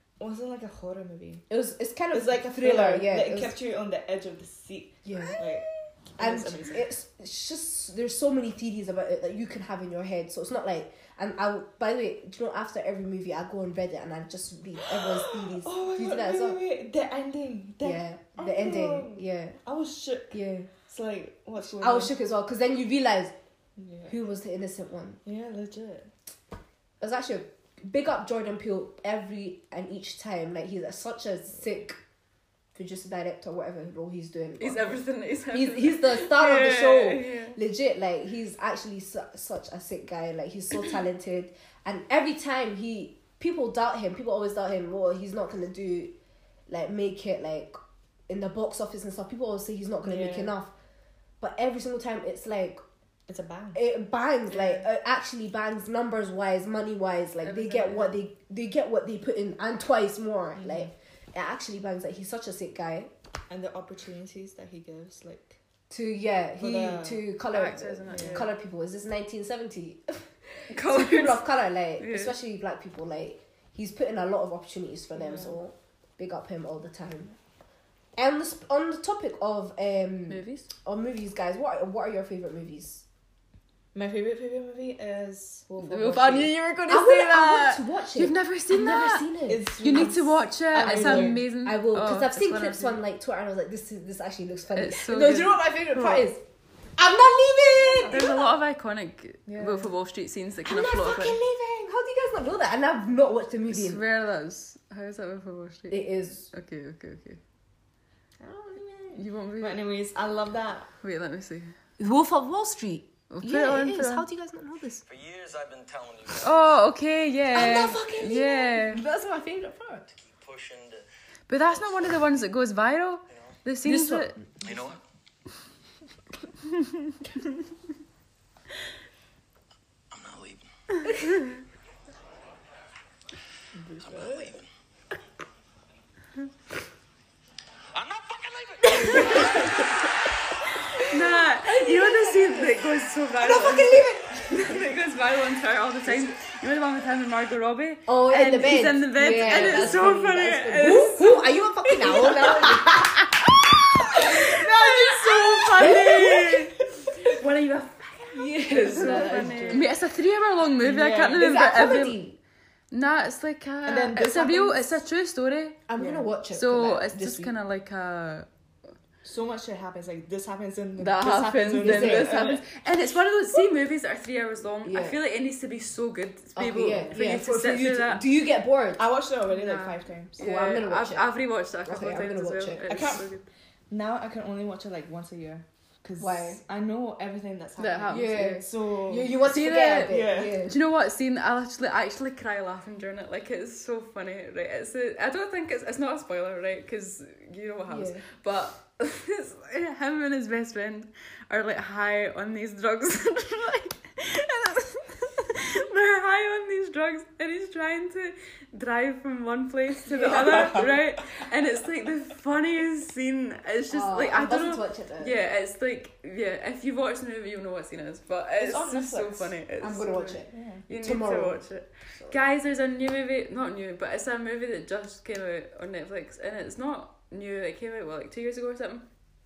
Was it like a horror movie? it was, it's kind It of was like a thriller. Yeah, Like, it it was- kept you on the edge of the seat. yeah. Like, and was amazing. it's, it's just there's so many theories about it that you can have in your head so it's not like and I by the way do you know after every movie I go on Reddit and I just read everyone's theories oh do you my do god! that as Wait, wait, well wait. The ending. The, yeah I the ending know. yeah I was shook. yeah It's like what's going I was on? shook as well because then you realize Yeah. who was the innocent one. yeah, legit. It was actually a big up Jordan Peele every and each time. Like he's a, such a sick producer director, whatever role he's doing. He's But everything. He's he's, everything. he's the star of the show. Yeah. Legit, like he's actually su- such a sick guy. Like he's so talented, and every time he people doubt him. People always doubt him. Well, he's not gonna do, like make it like in the box office and stuff. People always say he's not gonna make Yeah. enough, but every single time it's like It's a bang. it bangs like it actually bangs numbers wise money wise like they Everything, Mm-hmm. get what yeah. they they get what they put in and twice more like it actually bangs like he's such a sick guy And the opportunities that he gives, like to yeah For he the to color actors and that, yeah. color people is this 1970 Colours. people of color like Yeah. especially black people like he's putting a lot of opportunities for them Yeah. so big up him all the time and the sp- on the topic of um Movies. on movies guys what are, what are your favorite movies my favorite favorite movie is Wolf of We'll Wall find Street. you were going I to say want, I that. want to watch it You've never seen I've that. never seen it It's You need it's- to watch it. I it's will. amazing. I will because Oh, I've seen it's clips one on of like Twitter and I was like, this is this actually looks funny. It's so no, do good. you know what my favorite part What? is? I'm not the- leaving. There's a lot of iconic Yeah. Wolf of Wall Street scenes that I'm kind of not float fucking about. leaving. How do you guys not know that? And I've not watched the movie. in- Swear those. How is that Wolf of Wall Street? It is. Okay, okay, okay. I don't really know. You won't be. But anyways, I love that. Wait, let me see. Wolf of Wall Street. We'll put it Yeah, on, it put is. it on. How do you guys not know this? For years I've been telling you guys Oh, okay, yeah. I'm not fucking leaving. Yeah. That's my favorite part. to keep pushing the, But that's not one of the ones that goes viral. you know. The scenes one. that. You know what? I'm not leaving. I'm not leaving. I'm not fucking leaving. Nah, you know the scene that goes so viral. No fucking leave it. that goes viral on Twitter all the time. You know the one with him and Margot Robbie. Oh, in and the bed. He's in the bed, Yeah, and it's that's so funny, funny. that's It's Who, who are you a fucking now? now? so funny. what are you? a- Yes. So funny. I mean, it's a three-hour-long movie. I Yeah. can't Is remember that a every. comedy? Nah, it's like a. then it's this a real. happens- It's a true story. I'm gonna watch it. So for that it's this just week. kind of like a. So much shit happens. Like this happens and that this happens, and then this and- happens, and it's one of those see movies that are three hours long. I Yeah. feel like it needs to be so good to be Okay, able Oh, yeah, for yeah, you to for- for sit you through to- that. Do you get bored? I watched it already like Nah. five times. Cool, I'm gonna watch I've, it. I've rewatched it a couple Okay, of I'm times gonna as well. watch it. It's I can't- so good. Now I can only watch it like once a year. Because Why? I know everything that's That happening. happened. Yeah. So You, you want to Oh. See forget that? it. Yeah. Do you know what scene? I'll actually I actually cry laughing during it. Like it's so funny, right? It's a, I don't think it's it's not a spoiler, right? Because you know what happens. Yeah. But it's, him and his best friend are like high on these drugs. Like, They're high on these drugs, and he's trying to drive from one place to the other, right? And it's like the funniest scene. It's just Oh, like I I'm don't know. buzzing to watch it though. Yeah, it's like yeah. If you watch the movie, you'll know what scene it is. But it's, It's on just so Netflix. funny. It's I'm so gonna watch funny. it. You need to tomorrow. watch it, guys. There's a new movie, not new, but it's a movie that just came out on Netflix, and it's not new. It came out what, like two years ago or something.